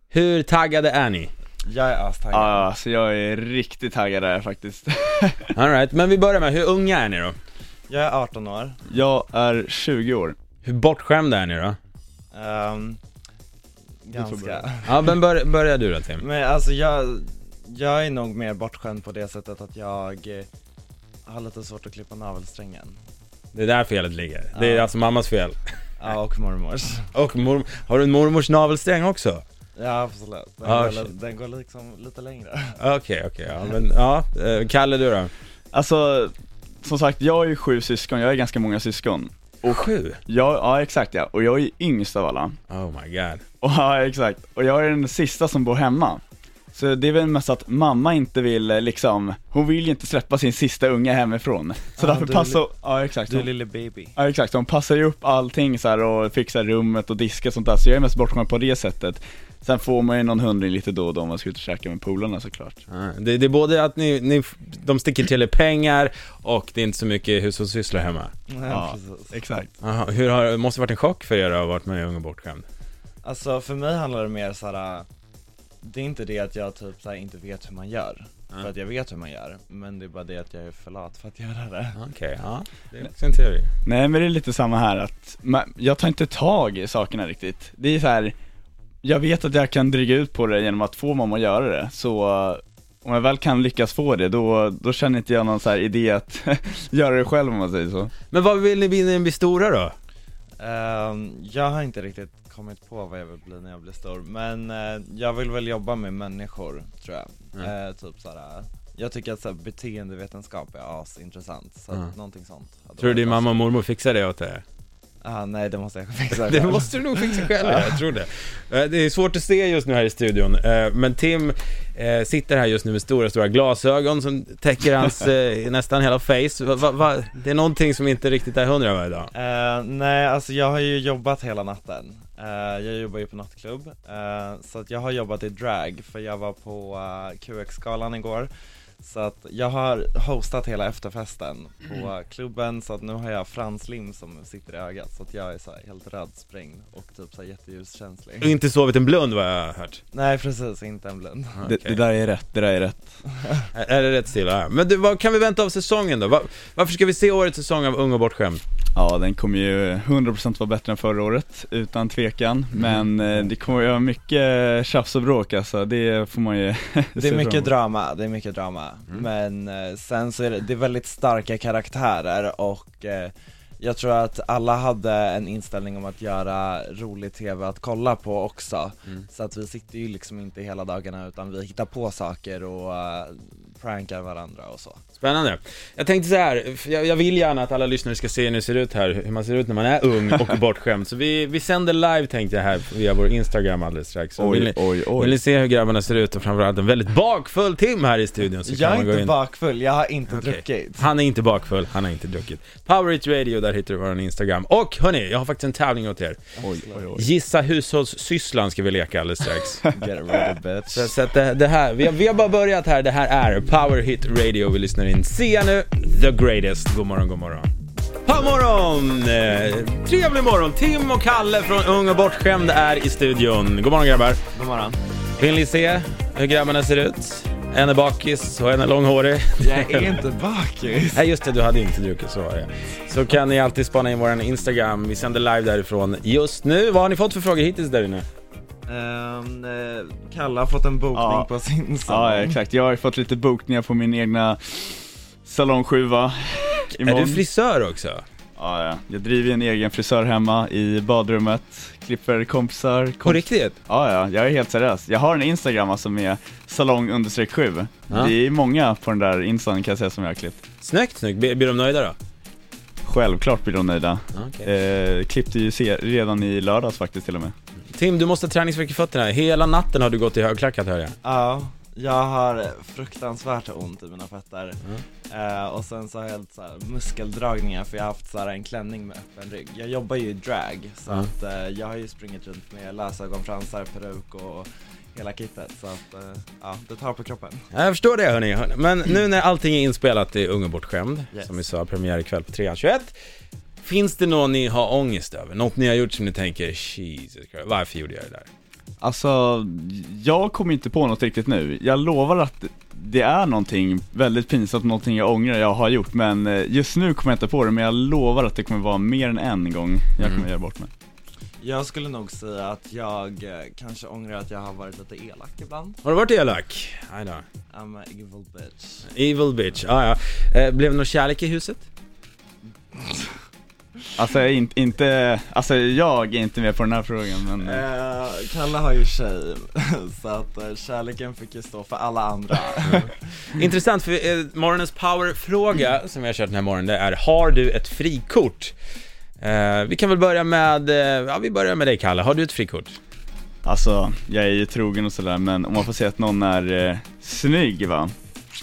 Hur taggade är ni? Jag är astaggad. Ja, ja, så jag är riktigt taggad där faktiskt. All right, men vi börjar med, hur unga är ni då? Jag är 18 år. Jag är 20 år. Hur bortskämda är ni då? Ehm, börja. ganska. Ja men bör, börja du då Tim. Men alltså jag, jag är nog mer bortskämd på det sättet att jag eh, har lite svårt att klippa navelsträngen. Det är där felet ligger. Det är Ja. alltså mammas fel. Ja, och mormors. Och morm- har du en mormors navelsträng också? Ja, absolut. Den, Ah, går, shit. li- den går liksom lite längre. Okej, okej, ja men ja, Eh, Kalle du då? Alltså, som sagt, jag är ju sju syskon, jag är ganska många syskon. Och Sju? jag, ja exakt ja, och jag är yngst av alla. Oh my god. Och, ja exakt, och jag är den sista som bor hemma. Så det är väl mest att mamma inte vill eh, liksom, hon vill ju inte släppa sin sista unge hemifrån. Så Ja, därför du är passar, ja exakt. Du är Hon, lille baby. ja exakt, hon passar ju upp allting så här och fixar rummet och diskar och sånt där, så jag är mest bortskämd på det sättet. Sen får man ju någon hundring lite då och då om man ska ut och käka med polarna såklart. Ja, Ah, Det, det är både att ni, ni, de sticker till er pengar och det är inte så mycket hushållssysslor hemma. Ja, precis. Exakt. Aha, hur har, det måste varit en chock för er att ha varit med i Ung och bortskämd. Alltså för mig handlar det mer såhär, det är inte det att jag typ såhär inte vet hur man gör. För att jag vet hur man gör, men det är bara det att jag är för lat för att göra det. Okej, ja. Det är också en teori. Nej men det är lite samma här att, man, jag tar inte tag i sakerna riktigt. Det är så här. jag vet att jag kan dryga ut på det genom att få mamma att göra det, så eh, om jag väl kan lyckas få det, då, då känner inte jag någon så här idé att göra det själv om man säger så. Men vad vill ni bli när ni blir stora då? Ehm, jag har inte riktigt kommit på vad jag vill bli när jag blir stor, men eh, jag vill väl jobba med människor tror jag. Mm. Eh, typ såhär, jag tycker att såhär, beteendevetenskap är asintressant, så Mm. att någonting sånt. hade Tror du varit din awesome. mamma och mormor fixar det åt dig? Ah, nej det måste jag fixa Det själv. måste du nog fixa själv, jag tror det. Eh, Det är svårt att se just nu här i studion, eh, men Tim eh, sitter här just nu med stora, stora glasögon som täcker hans eh, nästan hela face. Va, va, va? Det är någonting som inte riktigt är hundra varje dag. Eh, nej, alltså jag har ju jobbat hela natten. Eh, jag jobbar ju på nattklubb, eh, så att jag har jobbat i drag för jag var på eh, QX-galan igår. Så att jag har hostat hela efterfesten på eh, klubben så att nu har jag franslim som sitter i ögat så att jag är så här helt rödsprängd och typ så här jätteljuskänslig. Och inte sovit en blund vad jag har hört. Nej precis, inte en blund. Okej. där är rätt, det där är rätt. Är är det rätt stil? Ja. Men du, vad kan vi vänta av säsongen då? Va, varför ska vi se årets säsong av Ung och bortskämd? Ja, den kommer ju 100% vara bättre än förra året, utan tvekan. Mm. Men eh, det kommer ju vara mycket tjafs och bråk alltså, det får man ju Det är mycket drama, det är mycket drama. Men eh, sen så är det, det är väldigt starka karaktärer och eh, jag tror att alla hade en inställning om att göra rolig TV att kolla på också. Så att vi sitter ju liksom inte hela dagarna utan vi hittar på saker och eh, prankar varandra och så. Spännande. Jag tänkte så här, för jag, jag vill gärna att alla lyssnare ska se hur ni ser ut här, hur man ser ut när man är ung och bortskämd. Så vi, vi sänder live tänkte jag här via vår Instagram alldeles strax. Så vill ni- Oj, oj, Vill oj. ni se hur grabbarna ser ut och framförallt en väldigt bakfull Tim här i studion så Jag kan är man gå inte in bakfull, jag har inte Okej. druckit. Han är inte bakfull, han har inte druckit Powerage Radio, där hittar du våran Instagram Och hörni, jag har faktiskt en tävling åt er Oj, oj, oj. Gissa hushållssysslan ska vi leka alldeles strax Get rid of bitch. Så, så att det, det här, vi har, vi har bara börjat här, det här är Power Hit Radio Vi lyssnar in Sia nu, the greatest God morgon, god morgon God morgon! Eh, trevlig morgon! Tim och Kalle från Ung och Bortskämd är i studion God morgon grabbar! God morgon. Vill ni se hur grabbarna ser ut? En är bakis och en är långhårig. Jag är inte bakis. Nej just det, du hade inte druckit så var det. Så kan ni alltid spana in våran Instagram, vi sänder live därifrån just nu. Vad har ni fått för frågor hittills där inne? Ehm, eh, Kalle har fått en bokning Ja. på sin Ja, salong. exakt. Jag har ju fått lite bokningar på min egna salongsjuva imorgon. Är du frisör också? Ja, ja. Jag driver ju en egen frisör hemma i badrummet, klipper kompisar. Komp- På riktigt? Ja, ja, jag är helt seriös. Jag har en Instagram alltså med salong understreck 7. Ja. Det är många på den där instan kan jag säga som jag har klippt. Snyggt, snyggt. Blir blir de nöjda då? Självklart blir de nöjda. Okej. Eh, klippte ju se- redan i lördags faktiskt till och med. Tim, du måste ha träningsvärk i fötterna. Hela natten har du gått i högklackat hör jag. Ja, Jag har fruktansvärt ont i mina fötter eh, och sen så har jag helt så här muskeldragningar för jag har haft så här en klänning med öppen rygg. Jag jobbar ju i drag så Mm. att eh, jag har ju sprungit runt med lösögonfransar, peruk och hela kittet så att eh, ja, det tar på kroppen. Ja, Jag förstår det hörni, men nu när allting är inspelat i Unge bortskämd, Yes. som vi sa, premiär ikväll på 3.21 Finns det något ni har ångest över? Något ni har gjort som ni tänker, Jesus Christ, varför gjorde jag det där? Alltså, jag kommer inte på något riktigt nu. Jag lovar att det är någonting väldigt pinsamt, någonting jag ångrar jag har gjort, men eh, just nu kommer jag inte på det, men jag lovar att det kommer vara mer än en gång jag Mm. kommer göra bort mig. Jag skulle nog säga att jag eh, kanske ångrar att jag har varit lite elak ibland. Har du varit elak? Nej då. I'm a evil bitch. Evil bitch, ah, ja. eh, Blev det någon kärlek i huset? Alltså, jag är inte, inte, alltså jag är inte med på den här frågan, men... eh, Eh, Kalle har ju tjej, så att eh, kärleken fick ju stå för alla andra. Intressant, för eh, morgonens powerfråga som vi har kört den här morgonen, det är Har du ett frikort? Eh, vi kan väl börja med, eh, ja vi börjar med dig Kalle, har du ett frikort? Alltså, jag är ju trogen och sådär, men om man får säga att någon är eh, snygg va?